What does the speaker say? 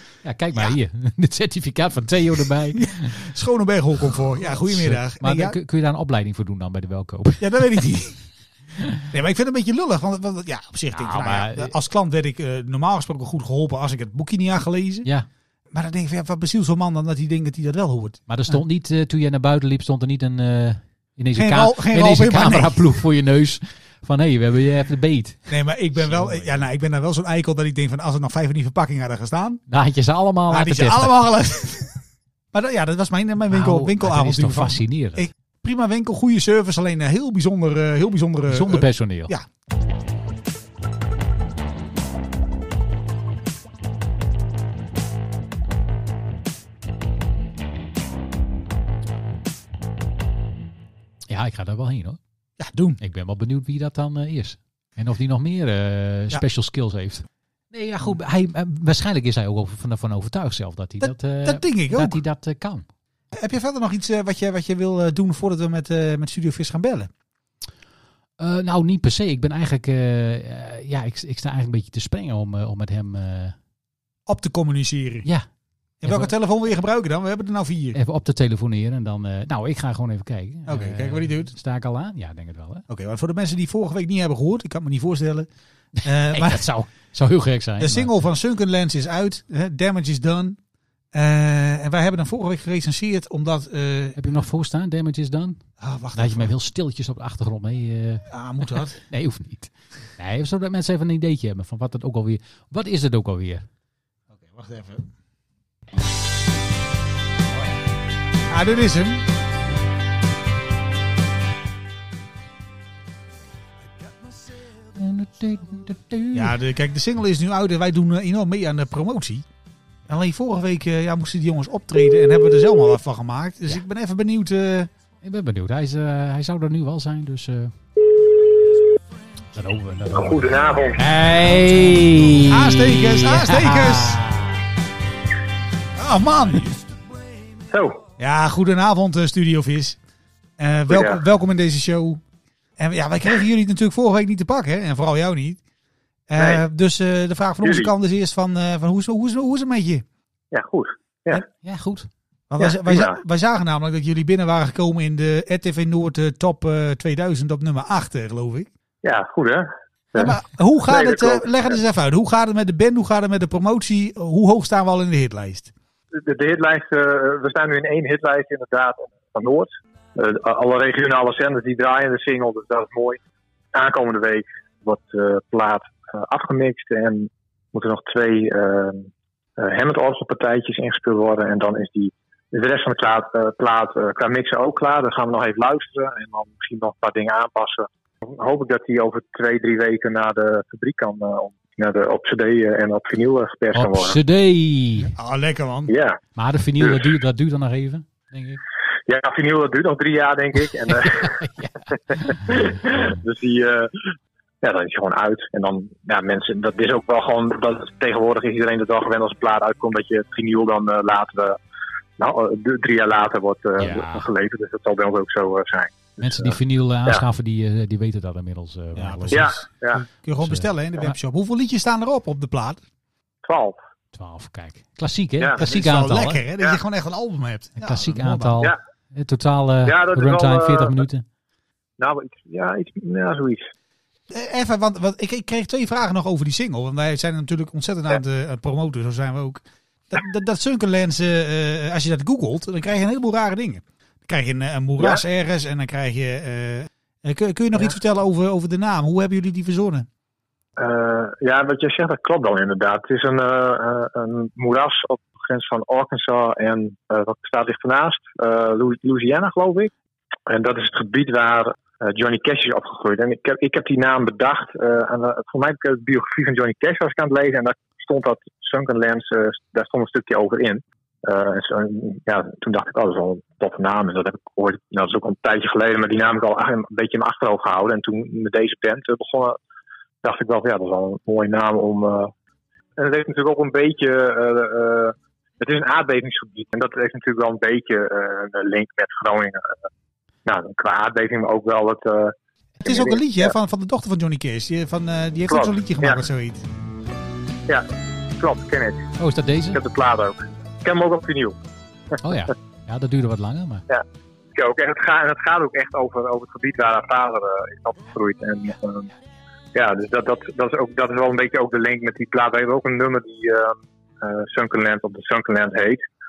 Ja, kijk maar hier. Het certificaat van Theo erbij. Schoneberg voor. Ja, goedemiddag. Maar Nee, ja, kun kun je daar een opleiding voor doen dan bij de welkoop? ja, dat weet ik niet. Nee, maar ik vind het een beetje lullig, want, want ja, op zich denk ik, Nou, nou ja, maar- als klant werd ik eh, normaal gesproken goed geholpen als ik het boekje niet had gelezen. Ja, Maar dan denk ik, van, ja, wat bezielt zo'n man dan dat hij denkt dat hij dat wel hoort? maar er stond niet, eh, toen jij naar buiten liep, stond er niet een, eh in deze, Geen ka- Ralf- geen in deze Ralf Heerma, cameraploeg voor je neus. Van, hé, hey, we hebben je even beet. Nee, maar ik ben wel, ja, nou, ik ben daar wel zo'n eikel dat ik denk van als er nog vijf in die verpakking hadden gestaan, Daar Nou, had je ze allemaal Maar Nou, laten die zijn testen. allemaal geluisterd. maar dat, ja, dat was mijn, mijn winkel, Nou, winkelavond. Dat is toch hiervan. fascinerend. Ik- Prima winkel, goede service, alleen eh, heel bijzonder. eh, heel bijzonder eh, Zonder eh, personeel. ja. Ja, ik ga daar wel heen hoor. ja, doen. Ik ben wel benieuwd wie dat dan eh, is. En of die nog meer eh, special skills heeft. Nee, ja goed. Hij, eh, waarschijnlijk is hij ook over- van, van overtuigd zelf dat hij dat, eh, dat denk ik dat, ook. hij dat eh, kan. Heb je verder nog iets eh, wat, je, wat je wil eh, doen voordat we met, eh, met Studio Vis gaan bellen? Eh, nou, niet per se. Ik ben eigenlijk, eh, eh, ja, ik, ik sta eigenlijk een beetje te springen om, eh, om met hem eh, Op te communiceren. ja, En welke Even- telefoon wil je gebruiken dan? We hebben er nou vier. Oké, even op te telefoneren. En dan, eh, nou, ik ga gewoon even kijken. Oké, Eh, kijken wat hij doet. Sta ik al aan? Ja, ik denk het wel. Hè? maar voor de mensen die vorige week niet hebben gehoord, ik kan het me niet voorstellen. Eh, Nee, maar dat zou, zou heel gek zijn. de maar- single van Sunken Lens is uit. hè, Damage is done. Eh, en wij hebben hem vorige week gerecenseerd omdat... eh, Heb je hem nog voor staan? Damage is done? ah, wacht Dan had je even. mij heel stiltjes op de achtergrond mee. eh, Ah, moet dat? Nee, hoeft niet. Nee, zodat mensen even een ideetje hebben van wat dat ook alweer. Wat is het ook alweer? Oké, wacht even. Ah, dit is hem. Ja, de, kijk, de single is nu uit en wij doen eh, enorm mee aan de promotie. Alleen vorige week eh, ja, moesten die jongens optreden en hebben we er zelf maar wat van gemaakt. Dus ik ben even benieuwd. eh, Ik ben benieuwd. Hij, is, eh, hij zou er nu wel zijn, dus. eh dat hopen we. Dat hopen we. Goedenavond. Hey! Aanstekers, Ja. aanstekers! Ah, man! Zo, Ja, goedenavond, eh, Studio Vis. Eh, welkom, Goedendag. welkom in deze show. En ja, wij kregen jullie natuurlijk vorige week niet te pakken, hè? en vooral jou niet. Eh, Nee. Dus eh, de vraag van onze Jullie. kant is eerst van, eh, van hoe, is, hoe, is, hoe is het met je? ja goed. Ja, goed. Want Ja, wij, za- wij, prima. za- wij zagen namelijk dat jullie binnen waren gekomen in de RTV Noord eh, Top eh, 2000 op nummer 8, eh, geloof ik. Ja, goed hè? Ja, maar hoe gaat Nee, dat het, eh, klopt. leg het eens even uit, hoe gaat het met de band, hoe gaat het met de promotie, hoe hoog staan we al in de hitlijst? De, de hitlijst, eh, we staan nu in één hitlijst inderdaad van Noord. Eh, alle regionale zenders die draaien de single, dus dat is mooi. Aankomende week wordt eh plaat eh, afgemixt en moeten nog twee uh, Hammond orgelpartijtjes ingespeeld worden. En dan is die, is de rest van de plaat, eh, plaat eh, qua mixen ook klaar. Dan gaan we nog even luisteren en dan misschien nog een paar dingen aanpassen. Dan hoop ik dat die over twee, drie weken naar de fabriek kan, eh, om- naar de, op cd en op vinyl eh, geperst kan Op worden. CD. Ah, lekker man. Ja. Maar de vinyl, dat duurt, dat duurt dan nog even, denk ik. Ja, vinyl dat duurt nog drie jaar, denk ik. En, eh, dus die, eh, ja, dan is je gewoon uit. En dan, ja, mensen, dat is ook wel gewoon, dat, tegenwoordig is iedereen het wel gewend als een plaat uitkomt, dat je het vinyl dan eh, later, eh, nou, eh, d- drie jaar later wordt, eh, Ja. wordt geleverd. Dus dat zal bij ons ook zo eh, zijn. Mensen die vinyl eh, aanschaffen, die, eh, die weten dat inmiddels. eh, wel. precies. Ja, ja, Kun je gewoon Dus, eh, bestellen hè, in de ja. webshop. Hoeveel liedjes staan erop op de plaat? 12. 12, kijk. Klassiek, hè? Ja, dat klassiek Dat is wel aantal. hè? lekker, hè? Dat je Ja. gewoon echt een album hebt. Een Ja, klassiek dat is mooi, aantal. Ja. Eh, Totaal eh, Ja, dat is wel, runtime eh, 40 minuten. Nou, iets, ja, iets, ja, zoiets. man. Eh, Even, want, want ik, ik kreeg twee vragen nog over die single. Want wij zijn natuurlijk ontzettend aan het eh, aan het promoten, zo zijn we ook. Dat, dat, dat Sunkerlands, eh, eh, als je dat googelt, dan krijg je een heleboel rare dingen. Dan krijg je een, eh, een moeras ergens en dan krijg je... eh, eh, kun, kun je nog Ja. iets vertellen over, over de naam? Hoe hebben jullie die verzonnen? Eh, ja, wat je zegt, dat klopt dan inderdaad. Het is een, eh, eh, een moeras op de grens van Arkansas en eh, wat staat ligt ernaast? Eh, Lou- Louisiana, geloof ik. En dat is het gebied waar eh, Johnny Cash is opgegroeid. En ik heb, ik heb die naam bedacht. eh aan, de- voor mij heb ik de biografie van Johnny Cash was ik aan het lezen. En daar stond dat Sunken Lands, eh, daar stond een stukje over in. Eh, en zo- en ja, toen dacht ik, oh, dat is wel een toffe naam. En dat heb ik ooit, nou, dat is ook al een tijdje geleden, maar die naam heb ik al ach- een beetje in mijn achterhoofd gehouden. En toen met deze band eh, begonnen, dacht ik wel, van, ja, dat is wel een mooie naam om. eh, en het heeft natuurlijk ook een beetje. eh, eh, het is een aardbevingsgebied. En dat heeft natuurlijk wel een beetje eh, een link met Groningen. Eh, nou, qua aardbeving, maar ook wel het. eh, Het is ook een liedje hè, van, van de dochter van Johnny Cash. Die, van, eh, die heeft Klopt, ook zo'n liedje gemaakt ja. of zoiets. ja, klopt, ken ik. Oh, is dat Ik deze? heb de plaat ook. Ik ken hem ook op vinyl. Oh ja. Ja, dat duurde wat langer, maar... Ja, ook. En het, gaat, en het gaat ook echt over, over het gebied waar haar vader eh, is opgegroeid. En, ehm, ja, dus dat, dat, dat, is ook, dat is wel een beetje ook de link met die plaat. We hebben ook een nummer die ehm eh, Sunken Land op de Sunken Land heet.